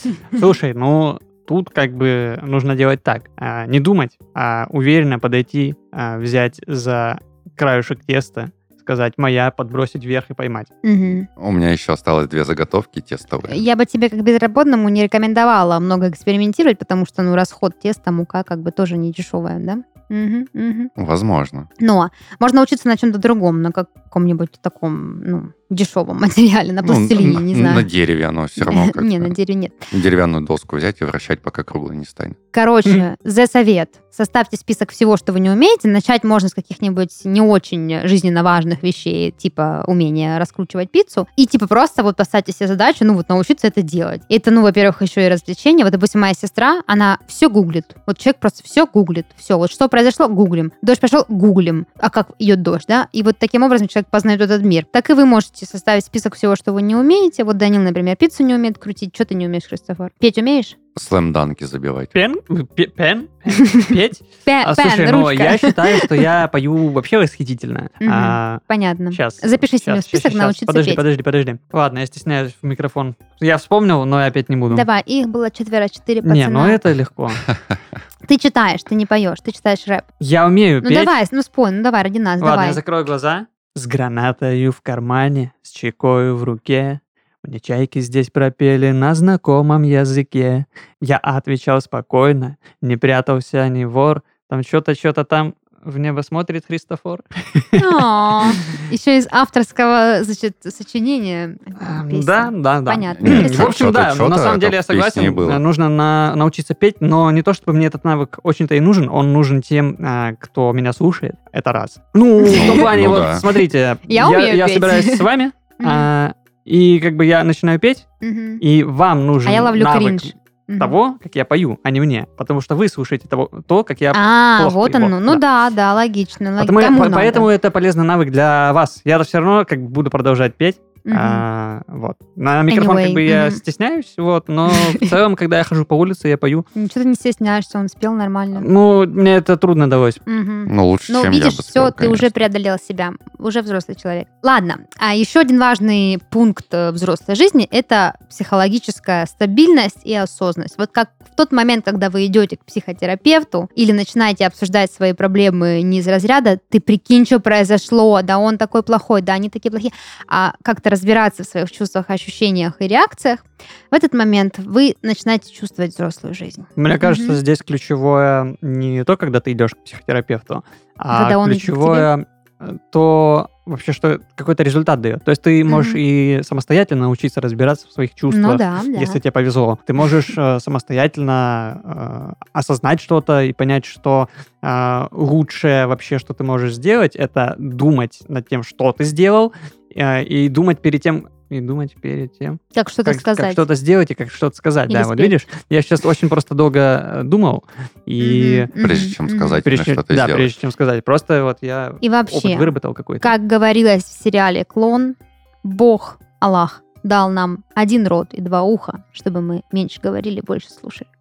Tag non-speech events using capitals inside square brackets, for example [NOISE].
Слушай, ну тут как бы нужно делать так. а, Не думать, а уверенно подойти, а, взять за краешек теста, сказать «моя», подбросить вверх и поймать. мгм. У меня еще осталось две заготовки тестовые. Я бы тебе как безработному не рекомендовала много экспериментировать, потому что, ну, расход теста, мука как бы тоже не дешевая, да? Мгм, мгм. Возможно. Но можно учиться на чем-то другом, на каком-нибудь таком, ну, дешевом [LAUGHS] материале, на Ну, пластилине, не на- На знаю. дереве оно все равно как [LAUGHS] Не, на дереве нет. деревянную доску взять и вращать, пока круглой не станет. Короче, за совет. Составьте список всего, что вы не умеете. Начать можно с каких-нибудь не очень жизненно важных вещей, типа умения раскручивать пиццу. И типа просто вот поставьте себе задачу, ну вот научиться это делать. Это, ну, во-первых, еще и развлечение. Вот, допустим, моя сестра, она все гуглит. Вот человек просто все гуглит. Все, вот что произошло, гуглим. Дождь пошел, гуглим. А как идет дождь, да? И вот таким образом человек познает этот мир. Так и вы можете составить список всего, что вы не умеете. Вот Данил, например, пиццу не умеет крутить. Что ты не умеешь, Христофор? Петь умеешь? Слэм-данки забивать. Пен? Пе- [LAUGHS] Пен? Петь? Пе- А, пен, слушай, ну ручка. я считаю, что [LAUGHS] я пою вообще восхитительно. Мгм. А, Понятно. Сейчас. Запиши себе в щас, список щас, щас. научиться Подожди, петь. подожди, подожди. Ладно, я стесняюсь в микрофон. Я вспомнил, но я опять не буду. Давай, их было четверо, четыре пацана. ну. Не, ну это легко. Ты читаешь, ты не поешь, ты читаешь рэп. Я умею Ну петь. давай, ну спой, ну давай, ради нас, Ладно, давай. я закрою глаза. С гранатою в кармане, с чайкою в руке. Мне чайки здесь пропели на знакомом языке. Я отвечал спокойно, не прятался ни вор. Там что-то, что-то там в небо смотрит Христофор. О, Еще из авторского, значит, сочинения. Эм, песни. Да, да, да. А, Понятно. Не, [CLEARS THROAT] Ну, В общем, чё-то, да, чё-то на самом это деле я в песне и согласен. было. э, Нужно на- научиться петь, но не то, чтобы мне этот навык очень-то и нужен, он нужен тем, э, кто меня слушает. Это раз. Ну, в [LAUGHS] том Ну, плане, ну вот да. смотрите, Я умею я петь. собираюсь с вами, Мгм, а, и как бы я начинаю петь, мгм. и вам нужен А я ловлю навык кринж. Мгм. того, как я пою, а не мне. Потому что вы слушаете того, то, как я А, плохо вот его, оно. Ну да, да, логично. лог- Потому я- кому по- надо? поэтому это полезный навык для вас. Я все равно как бы буду продолжать петь. Мгм. А, вот. На микрофон Anyway, как бы я мгм. стесняюсь, вот, [LAUGHS] но в целом, когда я хожу по улице, я пою. Ничего ты не стесняешься, он спел нормально. Ну, мне это трудно далось. Мгм. Ну, лучше, Ну, чем я видишь, бы все, спел, ты уже конечно. преодолел себя, уже взрослый человек. Ладно, а еще один важный пункт э, взрослой жизни – это психологическая стабильность и осознанность. Вот как в тот момент, когда вы идете к психотерапевту или начинаете обсуждать свои проблемы не из разряда «ты прикинь, что произошло, да он такой плохой, да они такие плохие», а как-то разбираться в своих чувствах, ощущениях и реакциях, в этот момент вы начинаете чувствовать взрослую жизнь. Мне кажется, Мгм. здесь ключевое не то, когда ты идешь к психотерапевту, а Когда он идет к ключевое э, то вообще, что какой-то результат дает. То есть ты можешь Мгм. и самостоятельно научиться разбираться в своих чувствах, ну да, да. если тебе повезло. Ты можешь э, самостоятельно э, осознать что-то и понять, что э, лучшее вообще, что ты можешь сделать, это думать над тем, что ты сделал, э, и думать перед тем, и думать перед тем, Как что-то как, как сказать. что-то сделать и как что-то сказать. Или да, вот спеть. видишь, я сейчас очень просто долго э, думал, и Мгм, Прежде мгм, чем мгм. сказать мне, прежде, чем- что ты да, сделаешь. прежде чем сказать, просто вот я И вообще, опыт выработал какой-то. Как говорилось в сериале «Клон», Бог, Аллах, дал нам один рот и два уха, чтобы мы меньше говорили, больше слушали.